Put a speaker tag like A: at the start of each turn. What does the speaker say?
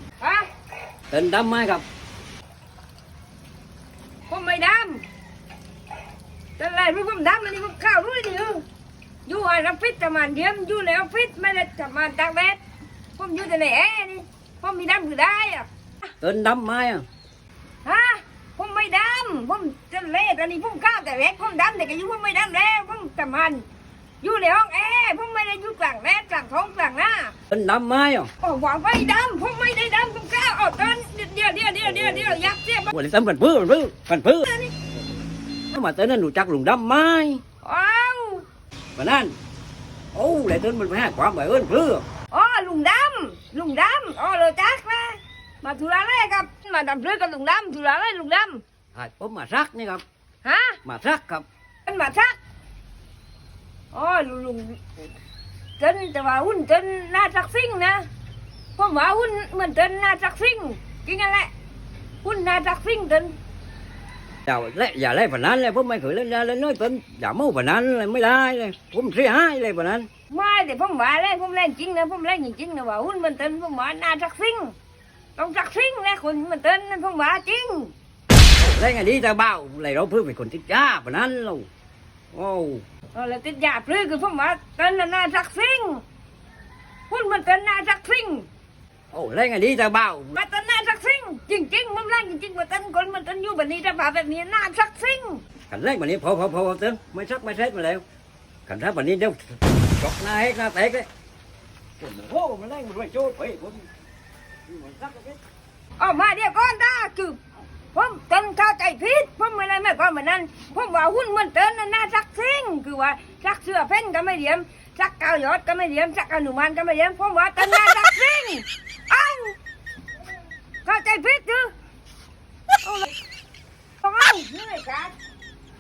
A: เป็นดำไหมครับ
B: ผมไม่ดำแต่ไรไม่ผมดำอันนี้ผมข้าวรู้ดิอยู่อยู่ในออฟฟิศประมาณเดียมอยู่ในออฟฟิศไม่ได้ประมาณตากแดดผมอยู่แต่ในแอร์นี่ผมมีดำคือได้อะ
A: เป็นดำไหมอะ
B: ฮะผมไม่ดำผมจะเล่ตอนนี้ผมข้าวแต่แรกผมดำแต่ก็อยู่ผมไม่ดำแล้วผมประมาณอยู่ในห้องแอร์ผมไม่ได้
A: เป็นดำไหมอะ
B: โอ้ว่าไม่ดำผมไม่ได้ดำผมข้าวเอาตอนเดี๋ยวเดี๋ยวเดี๋ยวเดี๋ยวเดี๋ยวยักษ์เสียบ
A: วันนี้ตั้มเป็นพื้นเป็นพื้นเป็นพื้นถ้ามาเต้นนั่นหนูจักลุงดำไหม
B: อ้าว
A: วันนั้นโอ้เลยเต้นมันไปให้ความหมายเอิ้นพื้น
B: อ๋อลุงดำลุงดำอ๋อเลยจักนะมาธุระอะไรครับมาดำเพื่อกับลุงดำธุระอะไรลุงด
A: ใช่ผมมาซักนี่ครับำ
B: ฮะ
A: มาซักครับ
B: เป็นมาชักอ๋อลุงลุงเจนแต่ว่าหุ่นเจนหน้าจักซิ่งนะผมว่าหุ่นเหมือนเจนหน้าจักซิ่งจริงๆแหละหุ่นหน้าจักซิ่งเจน
A: อย่าเล่อย่าเล่นแบบนั้นเลยผมไม่เคยเล่นยาเล่นน้อยเต้นอย่าเมาแบบนั้นเลยไม่ได้เลยผมเสียหายเลยแบบนั้น
B: ไม่แต่ผมว่าเลยผมเล่นจริงนะผมเล่นจริงๆนะว่าหุ่นเหมือนเจนผมว่าหน้าจักซิ่งต้องจักซิ่งนะคนเหมือนเจนนั่นผมว่าจริง
A: เล่นไงดีแต่เบาเลยเราเพื่อเป็นคนติดยาแบบนั้นเรา โอ้
B: เออแล้วติดยาปลื้อคือผมว่าเต้นน่ะหน้าจักซิ่งหุ่นมันเต้นหน้าจักซิ่ง
A: โอ้เล่นไงดีแต่เบา
B: มาเต้นหน้าจักซิ่งจริงๆผมเล่นจริงๆมาเต้นคนมันเต้นอยู่แบบนี้ถ้าแบบแบบนี้หน้าจักซิ่ง
A: ขันเล่นแบบนี้พอพอพอพอเต้นไม่ซักไม่เซ็ตมาแล้วขันถ้าแบบนี้เดี๋ยวจกหน้าให้หน้าแตกเลยโอ้มันเล่นมันด้วยโจ้ไปผมมันซักก็เป็น
B: ออกมาเดี๋ยวก่อนตาคือ ผมต้นเข้าใจผิดผมไม่ได้ไม่ก่อนเหมือนนั้นผมว่าหุ้นมันเตินน่ะหน้าซักซิงคือว่าซักเสื้อเพ่นก็ไม่เดียมซักกาวยอดก็ไม่เดียมซักอนุมานก็ไม่เดียมผมว่าเต้นน่าซักซิงอ้า